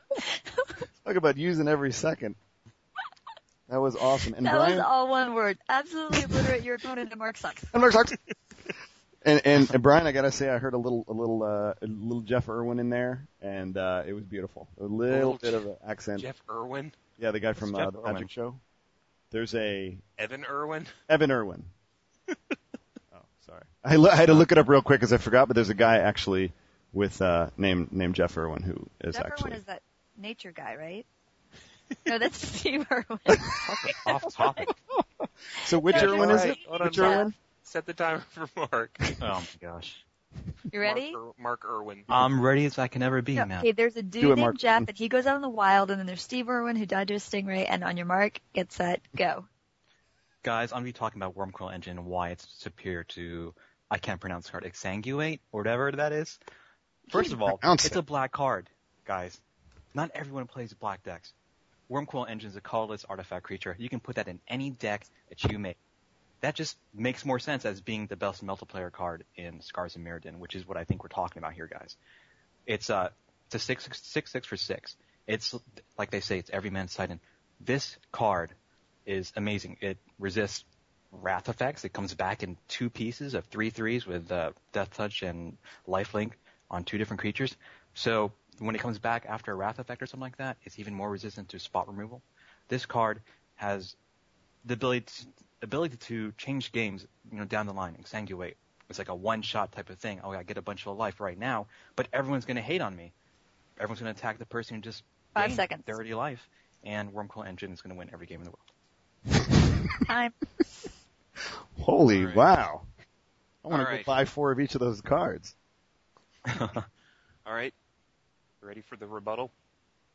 Talk about using every second. That was awesome. And That Brian was all one word. Absolutely obliterate your opponent and Mark sucks. and Mark Sox. And, and and Brian, I gotta say, I heard a little a little uh, a little Jeff Irwin in there, and uh, it was beautiful. A little Oh, bit of an accent. Jeff Irwin, Yeah, the guy from Jeff uh, the Irwin. Magic Show. There's a Evan Irwin. Evan Irwin. oh, sorry. I, lo- I had to look it up real quick because I forgot, but there's a guy actually with uh, named named Jeff Irwin who is Jeff actually Irwin is that nature guy, right? no, that's Steve Irwin. Off topic. So which Yeah, Irwin is right. it? Hold on, Which Mark. Irwin? Set the timer for Mark. Oh my gosh. You ready? Mark, Ir- Mark Irwin. I'm ready as I can ever be, No, man. okay, there's a dude Do it, named Mark. Jeff, and he goes out in the wild, and then there's Steve Irwin who died to a stingray. And on your mark, get set, go. Guys, I'm gonna be talking about Wormcoil Engine and why it's superior to I can't pronounce the card exsanguate or whatever that is. First of all, pronounce it's a black card, guys. Not everyone plays black decks. Wormcoil Engine is a colorless artifact creature. You can put that in any deck that you make. That just makes more sense as being the best multiplayer card in Scars and Mirrodin, which is what I think we're talking about here, guys. It's uh, it's a six six six six for six. It's like they say, it's every man's Titan. This card is amazing. It resists wrath effects. It comes back in two pieces of three threes with uh, death touch and lifelink on two different creatures. So when it comes back after a wrath effect or something like that, it's even more resistant to spot removal. This card has the ability to, ability to change games, you know, down the line, exsanguate. It's like a one-shot type of thing. Oh, I get a bunch of life right now, but everyone's going to hate on me. Everyone's going to attack the person who just Five gained seconds. 30 life, and Wormcoil Engine is going to win every game in the world. Time. Holy Alright. wow! I want to Alright. go buy four of each of those cards. All right. Ready for the rebuttal?